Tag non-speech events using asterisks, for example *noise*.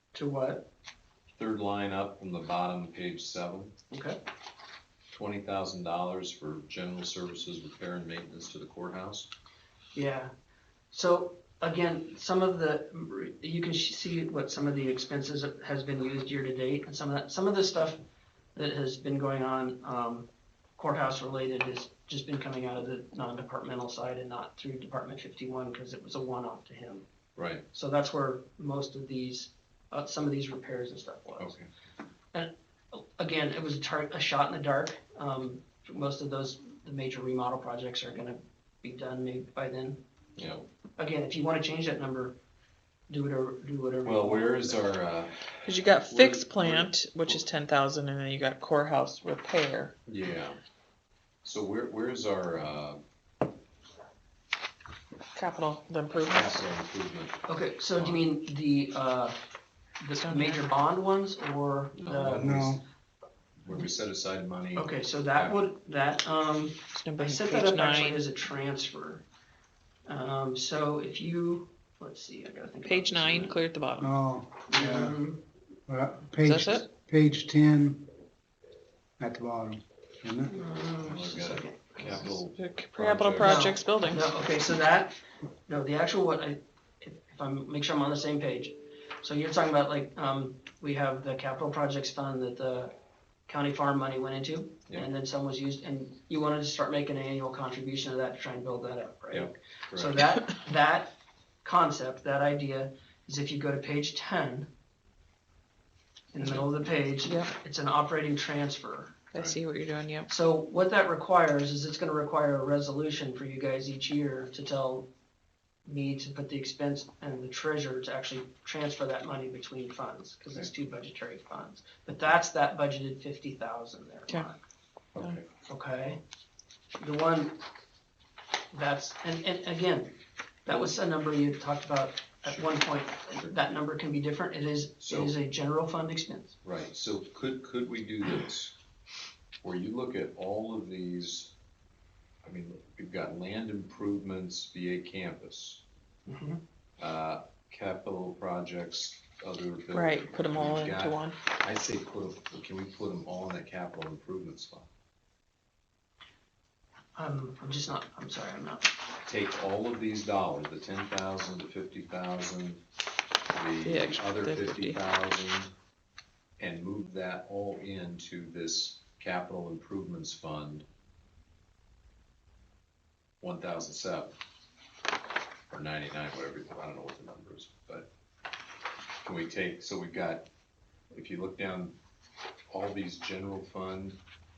To what? third line up from the bottom, page seven. Okay. Twenty thousand dollars for general services, repair and maintenance to the courthouse. Yeah. So again, some of the, you can sh- see what some of the expenses has been used year to date and some of that, some of the stuff that has been going on, um, courthouse related has just been coming out of the non-departmental side and not through Department fifty-one because it was a one-off to him. Right, So that's where most of these, uh, some of these repairs and stuff was. okay. again, it was a tar- a shot in the dark. Um, most of those, the major remodel projects are gonna be done maybe by then. Yeah, Again, if you wanna change that number, do whatever, do whatever. you well, want. where is our, uh, Cause you got We're- fixed we're- plant, which is ten thousand, and then you got courthouse repair. yeah. So where, where's our, uh, Capital improvements. capital improvement? Okay, so do you mean the, uh, the Down major there. bond ones or Uh, the, No. Where we set aside money. okay, so that would, that, um, It's number I set that page up actually nine. as a transfer. Um, so if you, let's see, I gotta think. about Page this a nine, minute. clear at the bottom. Oh, yeah. Mhm. Uh, Is Page, that page ten at the bottom, isn't it? Um, just a I've got it. second. Capital, Capital projects. projects, buildings. No, okay, so that, no, the actual what I, if if I'm, make sure I'm on the same page. So you're talking about like, um, we have the capital projects fund that the county farm money went into? Yeah. And then some was used, and you wanted to start making an annual contribution to that to try and build that up, right? Yeah, So correct, that, *laughs* that concept, that idea, is if you go to page ten, in the middle of the page, Yep, it's an operating transfer. I see what you're doing, yep. So what that requires is it's gonna require a resolution for you guys each year to tell me to put the expense and the treasurer to actually transfer that money between funds, cause it's two budgetary funds. But that's that budgeted fifty thousand Okay. there, Ron, okay, okay? The one, that's, and, and again, that was a number you talked about at one point. Sure. That number can be different, it is, it So- is a general fund expense. right, so could, could we do this? Where you look at all of these, I mean, we've got land improvements, VA campus, uh, capital projects, other. building- Right, put them all We've into got- one. I say put 'em- can we put them all in that capital improvements fund? Um, I'm just not, I'm sorry, I'm not, Take all of these dollars, the ten thousand, the fifty thousand, The the extra- other the fifty 50. thousand, and move that all into this capital improvements fund. One thousand seven, or ninety-nine, whatever, I don't know what the number is, but can we take, so we've got, if you look down, all these general fund,